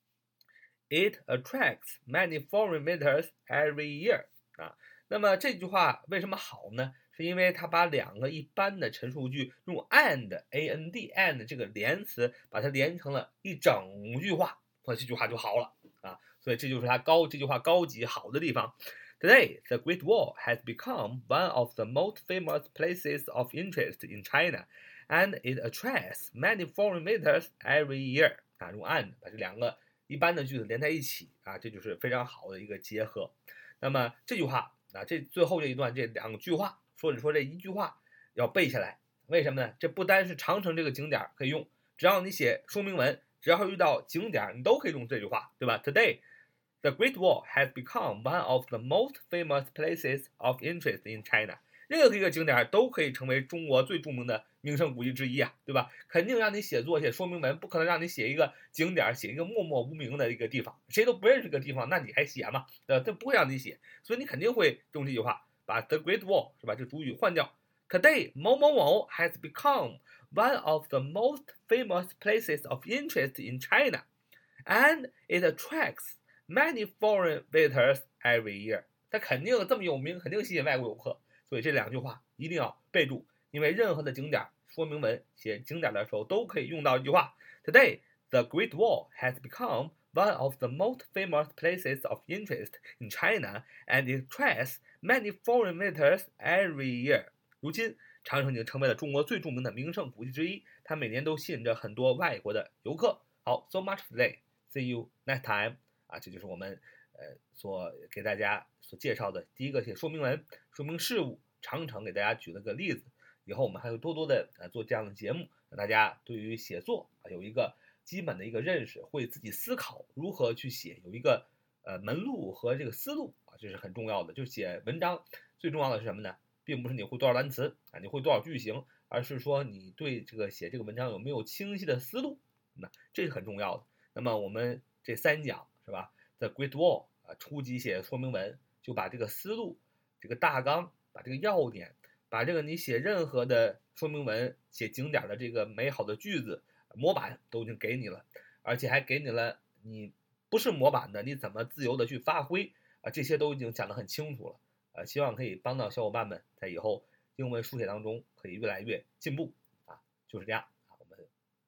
It attracts many foreign visitors every year. 啊。那么这句话为什么好呢？是因为它把两个一般的陈述句用 and a n d and 这个连词把它连成了一整句话，那这句话就好了啊。所以这就是它高这句话高级好的地方。Today, the Great Wall has become one of the most famous places of interest in China, and it attracts many foreign visitors every year. 啊，用 and 把这两个一般的句子连在一起啊，这就是非常好的一个结合。那么这句话。啊，这最后这一段这两句话，或者说这一句话要背下来，为什么呢？这不单是长城这个景点可以用，只要你写说明文，只要遇到景点，你都可以用这句话，对吧？Today, The Great Wall has become one of the most famous places of interest in China。任何一个景点都可以成为中国最著名的名胜古迹之一啊，对吧？肯定让你写作写说明文，不可能让你写一个景点，写一个默默无名的一个地方，谁都不认识个地方，那你还写吗？呃，他不会让你写，所以你肯定会用这句话，把 The Great Wall 是吧？这主语换掉。Today，某某某 has become one of the most famous places of interest in China，and it attracts many foreign visitors every year。它肯定这么有名，肯定吸引外国游客。所以这两句话一定要备注，因为任何的景点说明文写景点的时候都可以用到一句话。Today, the Great Wall has become one of the most famous places of interest in China, and it attracts many foreign visitors every year. 如今，长城已经成为了中国最著名的名胜古迹之一，它每年都吸引着很多外国的游客。好，so much today. See you next time. 啊，这就是我们呃所给大家所介绍的第一个写说明文，说明事物。长城给大家举了个例子，以后我们还会多多的呃做这样的节目，让大家对于写作啊有一个基本的一个认识，会自己思考如何去写，有一个呃门路和这个思路啊，这是很重要的。就写文章最重要的是什么呢？并不是你会多少单词啊，你会多少句型，而是说你对这个写这个文章有没有清晰的思路，那这是很重要的。那么我们这三讲是吧？The Great Wall 啊，初级写说明文，就把这个思路，这个大纲。把这个要点，把这个你写任何的说明文、写景点的这个美好的句子模板都已经给你了，而且还给你了你不是模板的你怎么自由的去发挥啊，这些都已经讲得很清楚了，呃，希望可以帮到小伙伴们在以后英文书写当中可以越来越进步啊，就是这样啊，我们